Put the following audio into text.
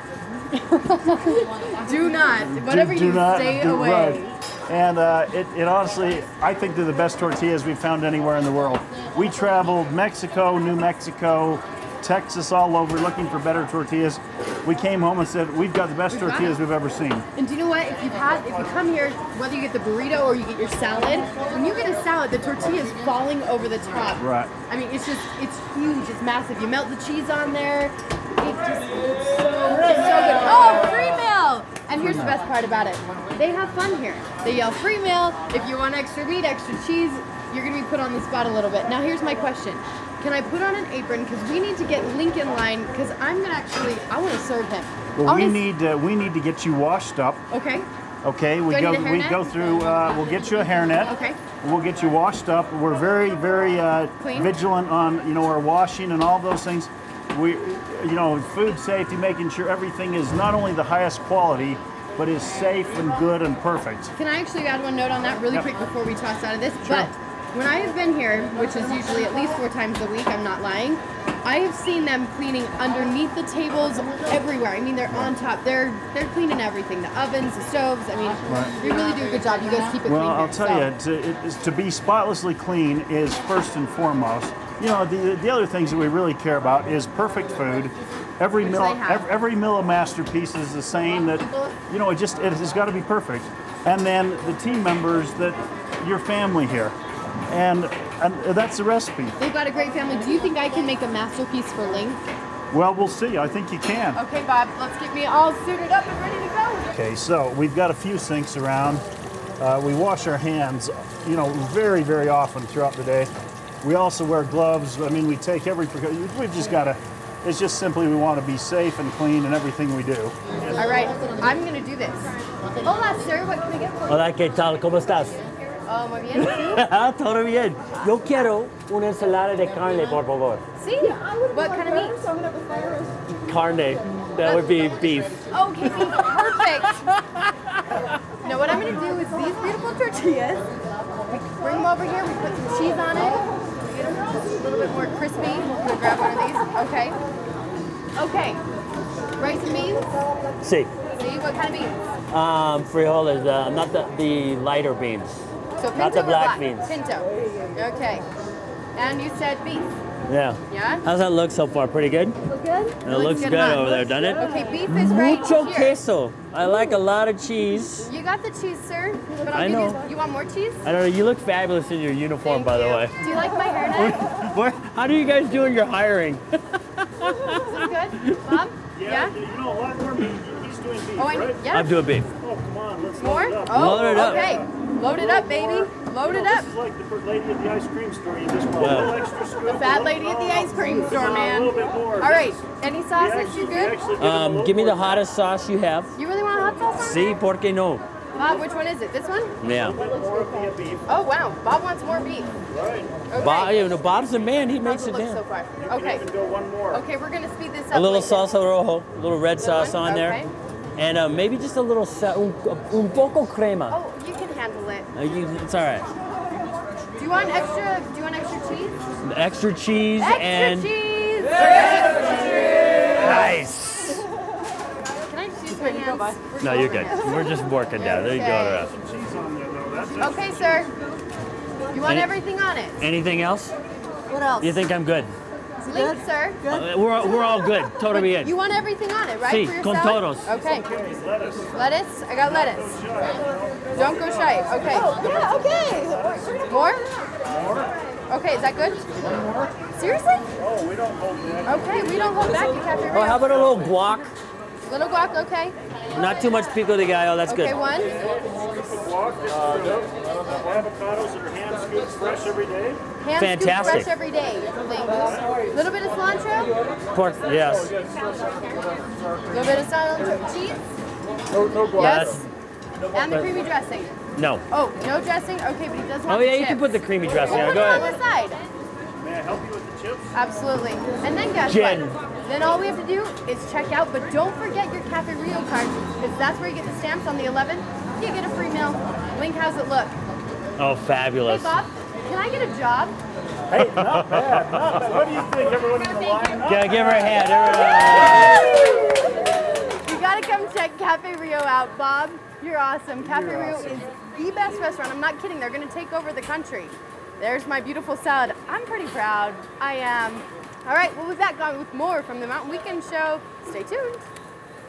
do not. Whatever do, do you not, stay do, away. Right. And uh, it, it honestly, I think they're the best tortillas we've found anywhere in the world. We traveled Mexico, New Mexico, Texas, all over looking for better tortillas. We came home and said, we've got the best We've tortillas we've ever seen. And do you know what? If you've had, if you come here, whether you get the burrito or you get your salad, when you get a salad, the tortilla is falling over the top. Right. I mean, it's just, it's huge, it's massive. You melt the cheese on there. It just, it's so, it's so good. Oh, free meal! And here's the best part about it. They have fun here. They yell free meal. If you want extra meat, extra cheese, you're gonna be put on the spot a little bit. Now here's my question. Can I put on an apron? Because we need to get Link in line, because I'm gonna actually, I wanna serve him. Well, we need uh, we need to get you washed up. Okay, Okay, we go we go through. Uh, we'll get you a hairnet. Okay. We'll get you washed up. We're very very uh, vigilant on you know our washing and all those things. We you know food safety, making sure everything is not only the highest quality, but is safe and good and perfect. Can I actually add one note on that really Yep. quick before we toss out of this? Sure. But when I have been here, which is usually at least four times a week, I'm not lying, I have seen them cleaning underneath the tables everywhere. I mean, they're on top. They're they're cleaning everything. The ovens, the stoves. I mean, Right. they really do a good job. You guys keep it clean. Well. I'll tell so. you, to, it to be spotlessly clean is first and foremost. You know, the, the other things that we really care about is perfect food. Every Which meal, every, every meal of masterpiece is the same. That you know, it just it has got to be perfect. And then the team members that your family here, and and that's the recipe. They've got a great family. Do you think I can make a masterpiece for Link? Well, we'll see. I think you can. Okay, Bob. Let's get me all suited up and ready to go. Okay, so we've got a few sinks around. Uh, we wash our hands, you know, very, very often throughout the day. We also wear gloves. I mean, we take every precaution. We've just got to. It's just simply we want to be safe and clean in everything we do. All right, I'm gonna do this. Hola, sir. What can I get for you? Hola, ¿qué tal? ¿Cómo estás? Oh, muy bien. Todo bien. Yo quiero una ensalada de carne, por favor. See? What kind of meat? Carne. That would be beef. Okay, perfect. now what I'm gonna do is these beautiful tortillas, we bring them over here, we put some cheese on it, get them a little bit more crispy. I'm gonna grab one of these, okay? Okay, rice and beans, Sí. see, what kind of beans? Um, frijoles, uh, not the, the lighter beans. So pinto Not the or black beans. Pinto, okay. And you said beef, Yeah. yeah? How's that look so far? Pretty good? Look good? It looks good huh? over there, doesn't it? Okay, beef is right Mucho here. queso. I like a lot of cheese. You got the cheese, sir, but I'll I give know. you, you want more cheese? I don't know, you look fabulous in your uniform, Thank by the you. way. Do you like my hairnet? Where, how do you guys do in your hiring? Is it good? Bob? Yeah? You know, a lot more meat. He's doing beef, Oh, I yeah. I'm doing beef. Oh, come on, let's More? load it up. Oh, Load it up. okay. Load it up, baby. Load it up. This is like the lady at the ice cream store. You just want Yeah. a little extra scoop. The fat lady at the ice cream store, A man. little bit more. All right. Any we sausage? actually- You good? give Um, give me the hottest sauce you have. You really want a hot sauce on See, there? por qué no? Bob, which one is it? This one? Yeah. more of the beef. Oh, wow. Bob wants more beef. Right. Okay. Bob, you know, Bob's the man. He makes it it look down. so far? Okay. go one more. Okay, we're gonna speed this up. A little later. salsa rojo, a little red sauce one? on there, and uh, maybe just a little sa- un, un poco crema. Oh, you can handle it. Uh, you- it's all right. Do you want extra? Do you want extra cheese? Extra cheese Extra and cheese. nice. Can I just use my hands? No, you're good. We're just working down. There you go. Okay. Ralph. Cheese on there, though. That's it. Okay, sir. You want Any- everything on it? Anything else? What else? You think I'm good? Link, sir. Uh, we're, we're all good. Todo bien. You want everything on it, right? Sí, for con todos. Okay. Lettuce. Lettuce? I got lettuce. Don't go shy. Okay. Yeah, okay. More? Okay, is that good? More? Seriously? Oh, we don't hold back. Okay, we don't hold back. You Cafe Oh, how about a little guac? Little guac, okay. Not too much pico de gallo. That's Okay, good. Okay, one. Guac, this is uh, avocados that are hand scooped fresh every day. Hand Fantastic. fresh every day. Link. Little bit of cilantro. Pork. Yes. Little bit of cilantro. Cheese? No, no guac. Yes. And the creamy dressing. No. Oh, no dressing? Okay, but he does oh, want Oh yeah, the you can put the creamy dressing We'll on. put Go it on ahead. the side. May I help you with the chips? Absolutely. And then guess Jen. what? Then all we have to do is check out, but don't forget your Cafe Rio card, because that's where you get the stamps on the 11th. You get a free meal. Link, how's it look? Oh, fabulous. Hey, fabulous. Bob, can I get a job? Hey, not bad, not bad. What do you think, everyone in the line? Gotta give her a hand. everyone. You gotta come check Cafe Rio out, Bob. You're awesome. Cafe You're Rio awesome. is the best restaurant. I'm not kidding. They're gonna take over the country. There's my beautiful salad. I'm pretty proud. I am. All right, we'll that back on with more from the Mountain Weekend Show. Stay tuned.